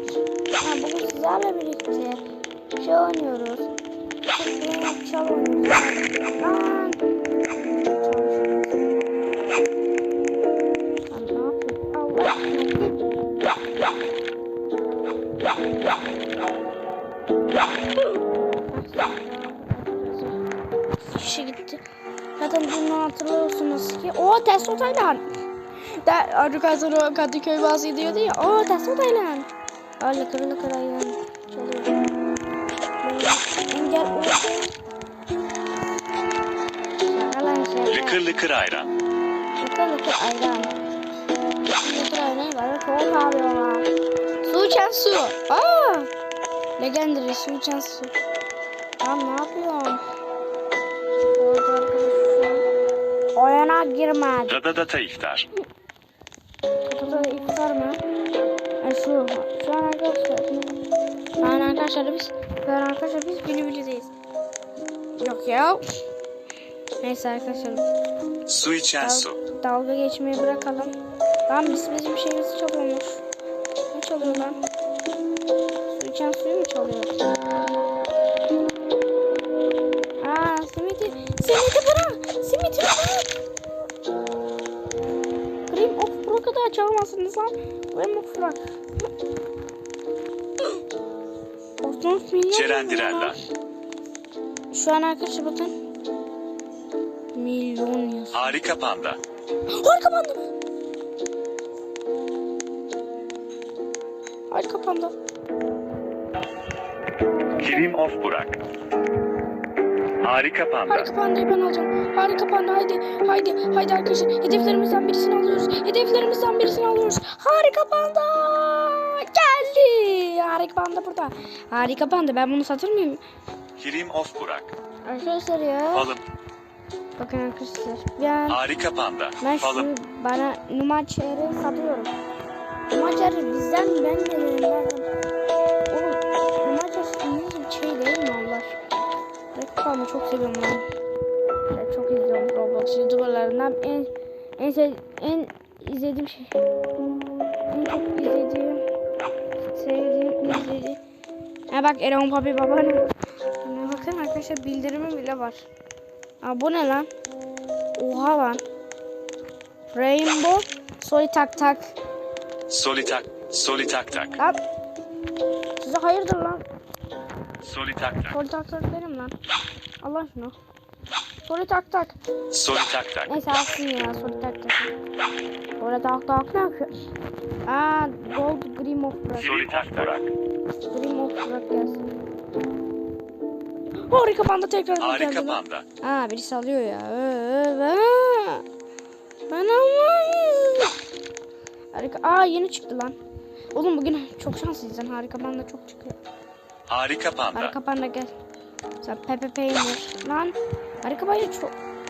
ha, bugün sizlerle birlikte şey oynuyoruz. Sıkıntı çal oynuyoruz lan Lan hatırlıyorsunuz ki. O Testo Taylan. De arkadaşlar o Kadıköy bahsediyordu ya. O Testo Taylan. Öyle kırılı kıraylan çalıyor. Engel o. Şaka lan şaka. Lıkır lıkır ayran. Lıkır lıkır ayran. Lıkır lıkır ayran var. Çok ağlıyorlar. Su içen su. Aa. Legendary su içen su. Lan ne yapıyorsun? Orada arkadaşlar. Oyuna girme. Dada data iftar. Kutuda iftar mı? E şu, şu an arkadaşlar. Şu an arkadaşlar biz, şu an arkadaşlar biz bilideyiz. Yok ya. Neyse arkadaşlar. Su içen Dal, su. dalga geçmeyi bırakalım. Lan biz bizim şeyimiz çalıyormuş. Ne çalıyor lan? Su içen suyu mu çalıyor? Aa simidi. Simidi Cream of Pro kadar çalamazsınız lan. Cream of. Ceren Dirella. var. Şu an arkadaşlar bakın. Milyon yazıyor. Harika panda. Harika panda. Harika panda. Dream of Burak. Harika panda. Harika pandayı ben alacağım. Harika panda haydi haydi haydi arkadaşlar. Hedeflerimizden birisini alıyoruz. Hedeflerimizden birisini alıyoruz. Harika panda geldi. Harika panda burada. Harika panda ben bunu satır mıyım? Dream of Burak. Arkadaşlar ya. Falım. Bakın arkadaşlar. Ben, Harika panda. ben şu bana Numaçer'i satıyorum. Numaçer bizden ben gelirim. nereden? Çok seviyorum. Ben çok izliyorum Roblox YouTuberlarından en en sev, en izlediğim şey. En çok izlediğim sevdiğim izlediğim. Ha bak Erhan Papi babaanne. Ne bakın arkadaşlar bildirimi bile var. Aa bu ne lan? Oha lan. Rainbow Soy tak tak. Solitak. Solitak tak. Lan. Size hayırdır lan? Solitak tak. Soy tak tak benim lan. Allah şunu. Soy tak tak. Solitak tak. Neyse alsın ya soy tak tak. Soy tak tak ne yapıyor? Aa Gold Grim of Rock. Solitak Burak. Grim of Rock gelsin. Harika panda tekrar Harika geldi lan. panda. Aa birisi alıyor ya. Ee, ben, ben amayım. Harika. Aa yeni çıktı lan. Oğlum bugün çok şanslıyız lan. Harika panda çok çıkıyor. Harika panda. Harika panda gel. Sen Pepe Peynir. Lan harika panda çok...